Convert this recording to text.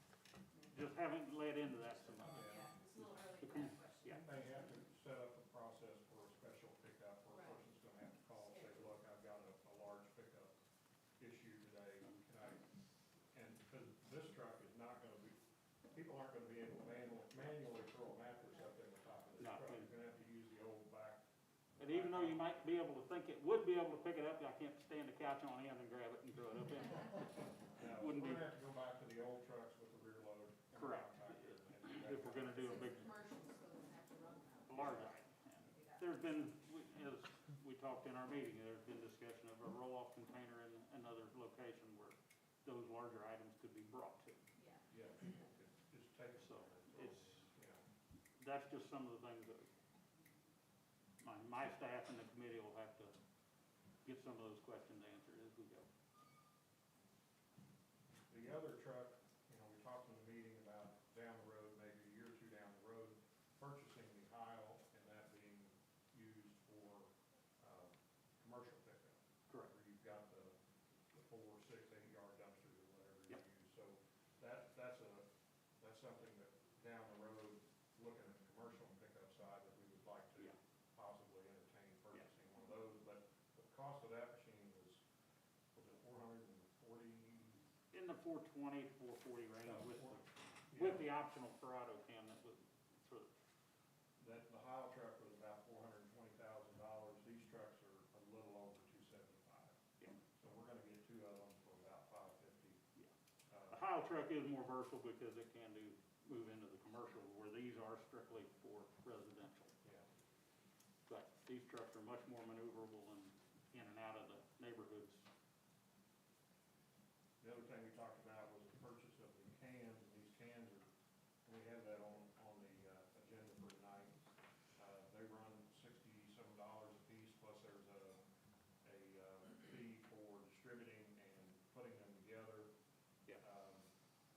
just haven't led into that so much. Yeah, it's a little early for that question. Yeah. They have to set up a process for a special pickup where a Right. person's gonna have to call and say, look, I've got a, a large pickup issue today, can I? And, because this truck is not gonna be, people aren't gonna be able to manually, manually throw a mattress up in the top of this No. truck. You're gonna have to use the old back. And even though you might be able to think it would be able to pick it up, I can't stand the couch on end and grab it and throw it up in. Now, Wouldn't be- We're gonna have to go back to the old trucks with the rear load. and Correct. back here and do that. If we're gonna do a Since big, it's commercial, so they have to run that. large item. There's been, we- as we talked in our meeting, there's been discussion of a roll-off container in another location where those larger items could be brought to. Yeah, Yeah, it's- just take So, some. it's- You know. That's just some of the things that my, my staff and the committee will have to get some of those questions answered as we go. The other truck, you know, we talked in the meeting about down the road, maybe a year or two down the road, purchasing the aisle and that being used for, um, commercial pickup. Correct. Where you've got the, the four, six, eight yard dumpsters or whatever you Yep. use. So that, that's a, that's something that down the road, looking at the commercial pickup side, that we would like Yeah. to possibly entertain purchasing one of those. But the cost of that machine was, was it four hundred and forty In the four twenty, four forty range with, the- yeah. with the optional Corrado cam that would, sort of, That, the Heil truck was about four hundred and twenty thousand dollars, these trucks are a little over two seventy-five. yeah, So we're gonna get two of them for about five fifty. yeah. The Uh, Heil truck is more versatile because it can do, move into the commercial where these are strictly for residential. yeah, But these trucks are much more maneuverable and in and out of the neighborhoods. the other thing we talked about was the purchase of the cans, and these cans are, we have that on, on the, uh, agenda for tonight. Uh, they run sixty-seven dollars a piece, plus there's a, a, uh, fee for distributing and putting them together. Yeah. Um,